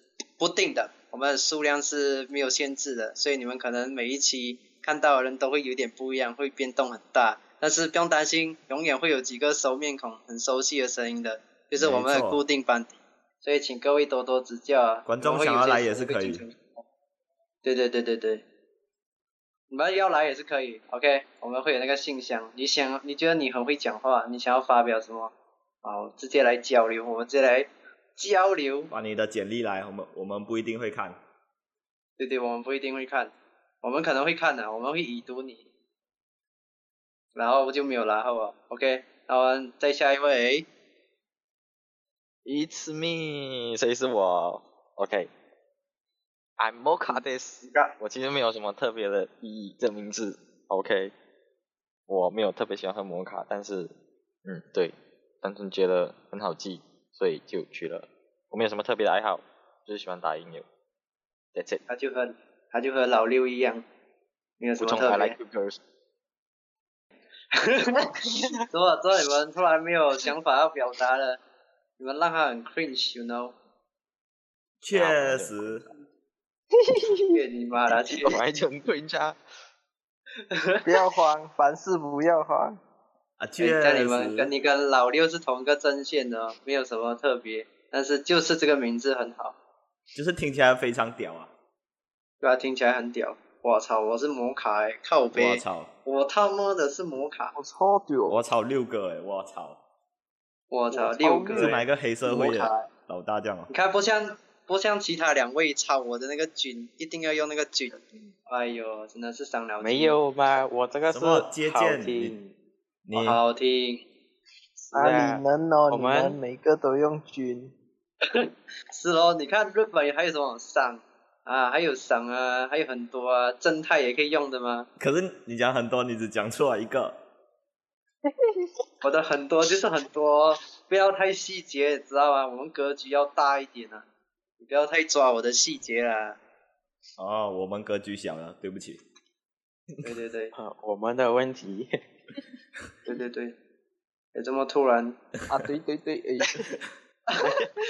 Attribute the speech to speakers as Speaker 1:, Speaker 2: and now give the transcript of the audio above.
Speaker 1: 不定的，我们的数量是没有限制的，所以你们可能每一期看到的人都会有点不一样，会变动很大。但是不用担心，永远会有几个熟面孔、很熟悉的声音的，就是我们的
Speaker 2: 没错
Speaker 1: 固定班底。所以请各位多多指教啊。
Speaker 2: 观众
Speaker 1: 我们会有
Speaker 2: 想要
Speaker 1: 些
Speaker 2: 来也是可以
Speaker 1: 新的进程。对对对对对，你们要来也是可以。OK，我们会有那个信箱，你想你觉得你很会讲话，你想要发表什么？好，直接来交流，我们直接来交流。
Speaker 2: 把你的简历来，我们我们不一定会看。
Speaker 1: 对对，我们不一定会看，我们可能会看的、啊我们会已读你，然后就没有然后了。OK，那我们再下一位，
Speaker 3: It's me，谁是我？OK，I'm Mocha this。我其实没有什么特别的意义，这名字 OK，我没有特别喜欢喝摩卡，但是嗯对，单纯觉得很好记，所以就取了。我没有什么特别的爱好，就是喜欢打音游。That's it，
Speaker 1: 他就和他就和老六一样，没有什
Speaker 3: 补
Speaker 1: 么
Speaker 3: 充
Speaker 1: 特
Speaker 3: I
Speaker 1: 别
Speaker 3: like。hookers。
Speaker 1: 如果知道你们突然没有想法要表达了，你们让他很 cringe，you know？
Speaker 2: 确实，
Speaker 1: 去你妈的去！
Speaker 3: 本来就很亏家，
Speaker 4: 不要慌，凡事不要慌。
Speaker 2: 啊，
Speaker 1: 哎
Speaker 2: 确
Speaker 1: 但你们跟
Speaker 2: 实，
Speaker 1: 你跟老六是同一个阵线的哦，没有什么特别，但是就是这个名字很好，
Speaker 2: 就是听起来非常屌啊！
Speaker 1: 对吧、听起来很屌。我操，我是摩卡、欸，靠
Speaker 2: 我
Speaker 1: 背，
Speaker 2: 操，
Speaker 1: 我他妈的是摩卡，
Speaker 4: 我超屌，
Speaker 2: 我操六个哎、我操，
Speaker 1: 我操
Speaker 4: 我操
Speaker 1: 六个、
Speaker 2: 是哪一
Speaker 1: 欸，
Speaker 2: 个黑社
Speaker 1: 摩
Speaker 2: 会
Speaker 1: 卡、
Speaker 2: 的老大这样啊？
Speaker 1: 你看不像不像其他两位，操我的那个菌，一定要用那个菌，哎呦，真的是伤脑筋，
Speaker 5: 没有嘛，我这个
Speaker 2: 什
Speaker 5: 是
Speaker 2: 么接
Speaker 5: 好
Speaker 2: 见
Speaker 5: 听，
Speaker 2: 你
Speaker 1: 哦好好听。
Speaker 5: 是
Speaker 4: 啊，
Speaker 5: 啊
Speaker 4: 你，能哦，
Speaker 5: 我
Speaker 4: 你
Speaker 5: 们
Speaker 4: 能每个都用军，
Speaker 1: 是咯，你看日本还有什么赏啊，还有赏啊，还有很多啊，正太也可以用的吗？
Speaker 2: 可是你讲很多，你只讲错了一个，
Speaker 1: 我的很多就是很多，不要太细节，知道吗？我们格局要大一点啊，你不要太抓我的细节啦。
Speaker 2: 哦，我们格局小了，对不起。
Speaker 1: 对对对
Speaker 5: 我们的问题，
Speaker 1: 对对对，有这么突然？
Speaker 4: 啊，对对对，哎，